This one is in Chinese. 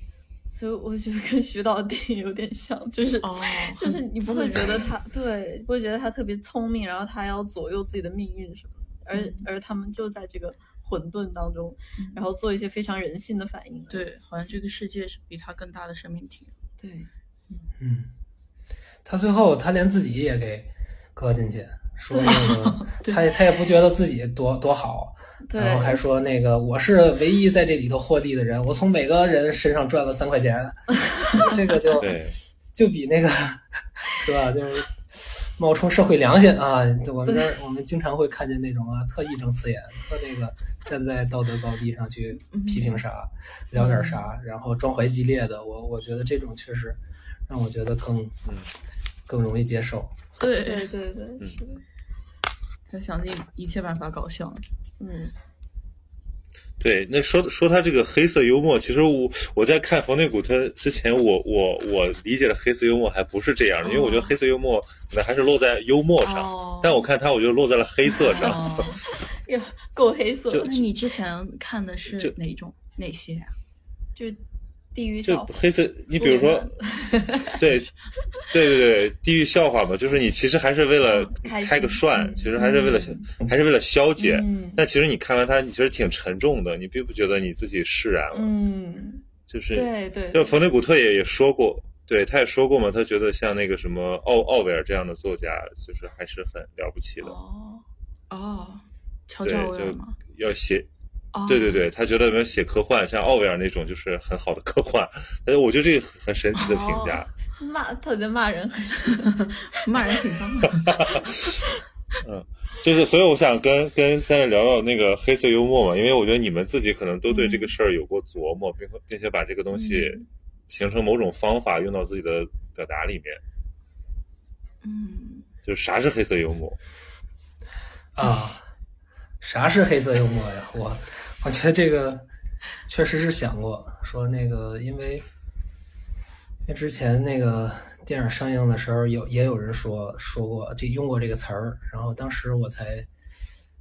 所以我觉得跟徐导的电影有点像，就是哦， 就是你不会很自觉然得他对，不会觉得他特别聪明，然后他要左右自己的命运什么的。而嗯而他们就在这个混沌当中，然后做一些非常人性的反应。对，好像这个世界是比他更大的生命体。对，嗯，他最后他连自己也给搁进去，说那个他也他也不觉得自己多多好，对然后还说那个我是唯一在这里头获利的人，我从每个人身上赚了三块钱，这个就对，就比那个是吧，就是冒充社会良心啊！我们这儿我们经常会看见那种啊，特义正词严，特那个站在道德高地上去批评啥，聊点啥，然后装怀激烈的，我我觉得这种确实让我觉得更嗯更容易接受。对，对对嗯对，是的，他想尽一切办法搞笑。嗯，对，那说说他这个黑色幽默，其实我我在看冯内古特之前，我我我理解的黑色幽默还不是这样的，因为我觉得黑色幽默可能还是落在幽默上，哦但我看他我就落在了黑色上。哦，哟，够黑色就的，那你之前看的是就哪种哪些啊呀？就地 狱就笑话，黑色，你比如说，对，对对对，地狱笑话嘛，就是你其实还是为了哦开心开个涮，其实还是为了还是为了消解。嗯但其实你看完它，你其实挺沉重的，你并不觉得你自己释然了。嗯，就是对对，就冯内古特也也说过，对，他也说过嘛，他觉得像那个什么奥奥维尔这样的作家，就是还是很了不起的。哦哦，乔对乔威尔就吗？要写，哦，对对对，他觉得没有写科幻，像奥维尔那种就是很好的科幻。但是我觉得这个很神奇的评哦价。骂特别骂人，骂人挺脏的。就是，所以我想跟跟三位聊聊那个黑色幽默嘛，因为我觉得你们自己可能都对嗯这个事儿有过琢磨，并、并且把这个东西形成某种方法用到自己的表达里面。嗯，就是啥是黑色幽默？啊，啥是黑色幽默呀？我我觉得这个确实是想过，说那个因为因为之前那个电影上映的时候有也有人说说过这用过这个词儿，然后当时我才